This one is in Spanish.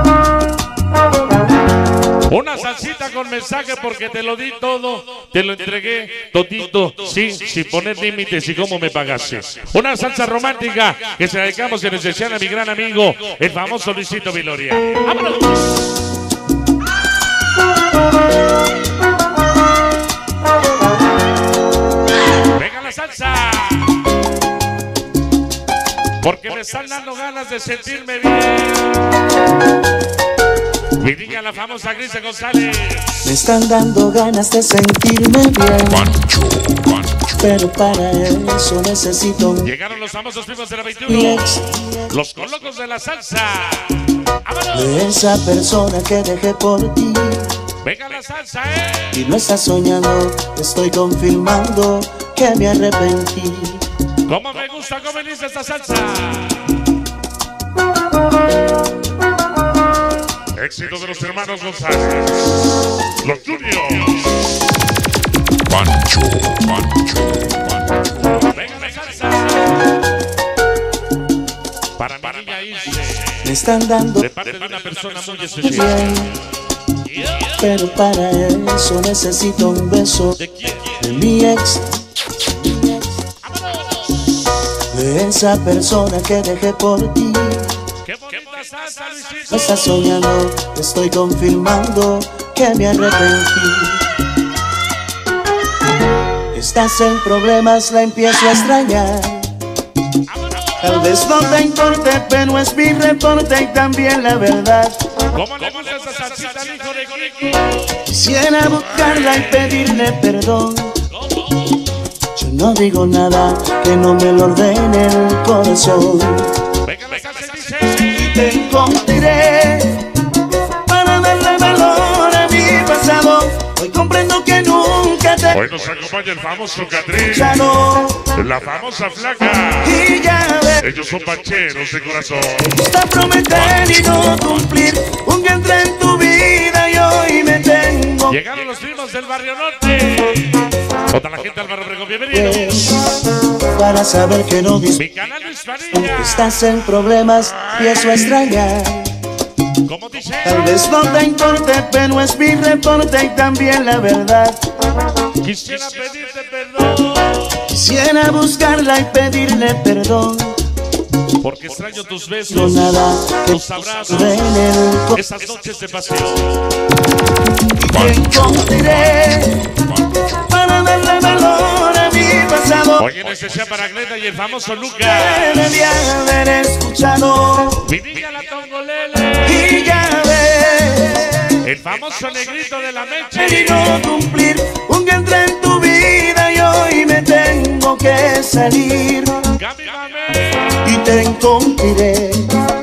Una salsita con mensaje porque te lo di todo, te lo entregué todito, sí, sin poner límites y cómo me pagaste. Una salsa romántica que se dedicamos en especial a mi gran amigo, el famoso Luisito Viloria. ¡Vámonos! Venga la salsa. Porque me están dando ganas de sentirme bien. Mi niña, la famosa Grise González. Me están dando ganas de sentirme bien. Pancho, Pancho. Pero para eso necesito Llegaron los famosos primos de la mi 21. ex Los colocos de la salsa. ¡Vámonos! de esa persona que dejé por ti. Venga la salsa, eh. Y no estás soñando, estoy confirmando que me arrepentí. ¿Cómo me gusta cómo dice esta salsa? Éxito de los hermanos González. Los Juniors. Pancho, Pancho, Pancho. Venga la salsa. Para mi niña Ilse. Me están dando De parte de una persona muy especial. bien. Pero para eso necesito un beso ¿De quién? de mi ex. De esa persona que dejé por ti. ¡Qué bonita salsa, Luisito! estás soñando, estoy confirmando que me arrepentí. Estás en problemas, la empiezo a extrañar. Tal vez no te importe, pero es mi reporte y también la verdad. ¿Cómo le gusta esa salsita al hijo de Kiki? Quisiera buscarla y pedirle perdón. Yo no digo nada que no me lo ordene el corazón. Venga salsa y. Te encontraré para darle valor a mi pasado. Hoy comprendo que nunca te Hoy nos acompaña el famoso Catrín, la famosa flaca. Y ya ves, Ellos son pancheros de corazón. está prometer y no cumplir. Un que entra en tu vida y hoy me tengo. Llegaron los primos del barrio norte. Toda la gente barrio Obregón, bienvenidos. Para saber que no Mi canal Luis. Estás en problemas, empiezo a extrañar. ¿Cómo dice? Tal vez no te importe, pero es mi reporte y también la verdad. Quisiera pedirte perdón. Quisiera buscarla y pedirle perdón. Porque extraño tus besos, tus abrazos, esas noches de pasión. Para darle valor a mi pasado. Hoy en especial para Glenda y el famoso Lucas. Que debía haber escuchado. Niña la tongolele. Y ya ves, El famoso negrito de la y meche. no cumplir. Un que entra en tu vida y hoy me tengo que salir. Te encontraré.